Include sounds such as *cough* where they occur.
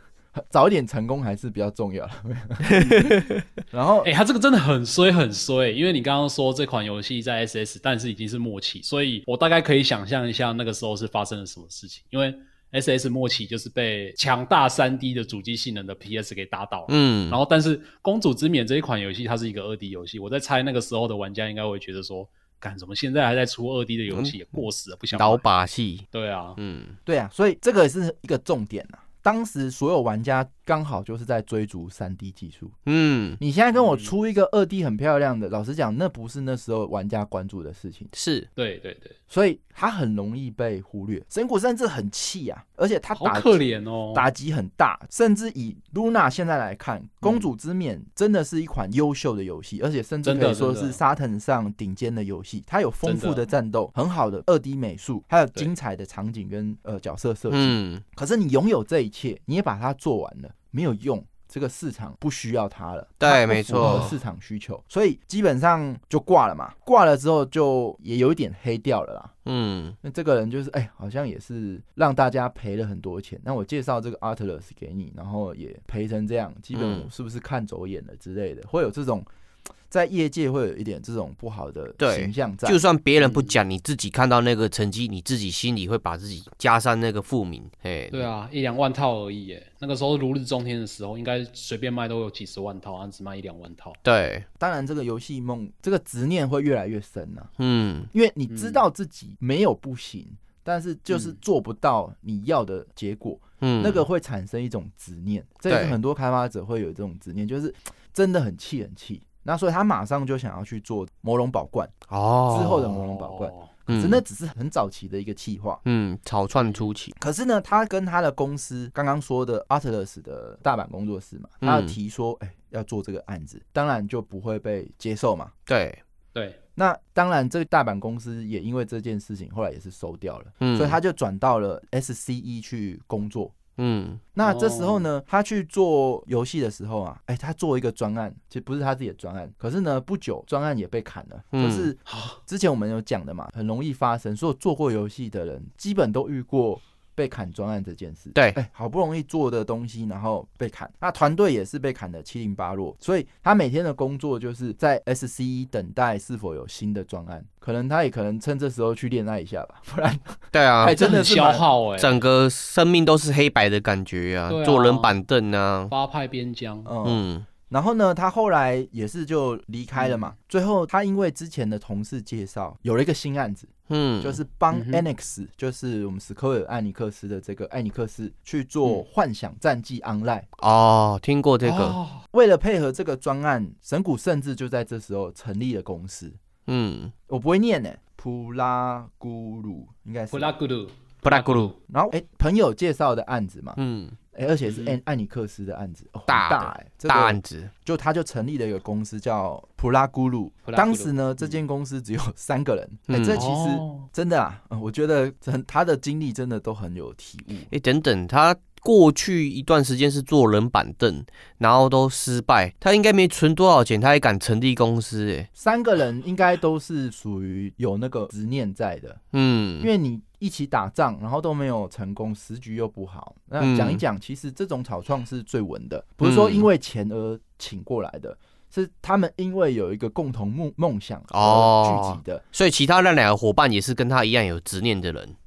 *laughs* 早一点成功还是比较重要 *laughs* 的。然后哎、它这个真的很衰很衰，因为你刚刚说这款游戏在 SS，但是已经是末期，所以我大概可以想象一下那个时候是发生了什么事情。因为 SS 末期就是被强大三 D 的主机性能的 PS 给打倒了。嗯，然后，但是《公主之冕》这一款游戏，它是一个二 D 游戏，我在猜那个时候的玩家应该会觉得说，干怎么现在还在出二 D 的游戏，也过时了，不想老买。把戏，对啊，嗯对啊，所以这个也是一个重点啊。当时所有玩家刚好就是在追逐三 D 技术。嗯，你现在跟我出嗯一个二 D 很漂亮的，老实讲，那不是那时候玩家关注的事情，是，对对对，所以他很容易被忽略。神谷甚至很气啊，而且他好打可怜哦。打击很大，甚至以 Luna 现在来看，《公主之冕》真的是一款优秀的游戏，而且甚至真的可以说真是的 Saturn 上顶尖的游戏。它有丰富真的的战斗，很好的二 D 美术，还有对精彩的场景跟呃角色设计。嗯可是你拥有这一切，你也把它做完了，没有用。这个市场不需要它了，对它不符没错合市场需求，所以基本上就挂了嘛。挂了之后就也有一点黑掉了啦。嗯，那这个人就是哎、好像也是让大家赔了很多钱。那我介绍这个 Atlas 给你，然后也赔成这样，基本嗯我是不是看走眼了之类的，会有这种在业界会有一点这种不好的对形象在。就算别人不讲，你自己看到那个成绩，你自己心里会把自己加上那个负嗯名，哎，对啊，一两万套而已耶。那个时候如日中天的时候，应该随便卖都有几十万套，啊，只卖一两万套。对，当然，这个游戏梦这个执念会越来越深呐、嗯，因为你知道自己没有不行，但是就是嗯做不到你要的结果，嗯，那个会产生一种执念。这也是对很多开发者会有这种执念，就是真的很气很气。那所以他马上就想要去做魔龙宝冠，哦之后的魔龙宝冠哦可是嗯那只是很早期的一个企划。嗯，草创初期，可是呢，他跟他的公司刚刚说的 Atlas 的大阪工作室嘛，嗯他有提说，哎、要做这个案子，当然就不会被接受嘛。对，对，那当然，这个大阪公司也因为这件事情，后来也是收掉了，嗯，所以他就转到了 SCE 去工作。嗯那这时候哦呢，他去做游戏的时候啊，哎、他做一个专案，其实不是他自己的专案，可是呢，不久专案也被砍了，嗯就是之前我们有讲的嘛，很容易发生，所有做过游戏的人基本都遇过被砍专案这件事。对哎、好不容易做的东西，然后被砍，那团队也是被砍的七零八落，所以他每天的工作就是在 SCE 等待是否有新的专案，可能他也可能趁这时候去恋爱一下吧，不然对啊哎，真的很是消蛮耗哎，整个生命都是黑白的感觉啊，对啊坐人板凳啊，八派边疆。嗯。嗯然后呢，他后来也是就离开了嘛。最后，他因为之前的同事介绍，有了一个新案子，嗯，就是帮嗯哼 Annex，、就是我们史科尔艾尼克斯的这个艾尼克斯去做《幻想战记 Online》。哦，听过这个，哦为了配合这个专案，神谷甚至就在这时候成立了公司。嗯，我不会念呢、欸普拉古鲁应该是普。拉古鲁，布拉古鲁，然后哎、朋友介绍的案子嘛，嗯，哎、而且是嗯艾艾尼克斯的案子，哦、很大的大哎、这个大案子，就他就成立了一个公司叫普拉咕噜普，拉咕噜当时呢，这间公司只有三个人，哎、嗯这其实哦真的啊，呃我觉得真他的经历真的都很有体悟，哎，等等，他过去一段时间是坐人板凳，然后都失败，他应该没存多少钱，他也敢成立公司，哎，三个人应该都是属于有那个执念在的，因嗯，为你一起打仗，然后都没有成功，时局又不好，那嗯讲一讲，其实这种草创是最稳的，不是说因为钱而请过来的。是他们因为有一个共同梦梦想哦而聚集的，所以其他那两个伙伴也是跟他一样有执念的人，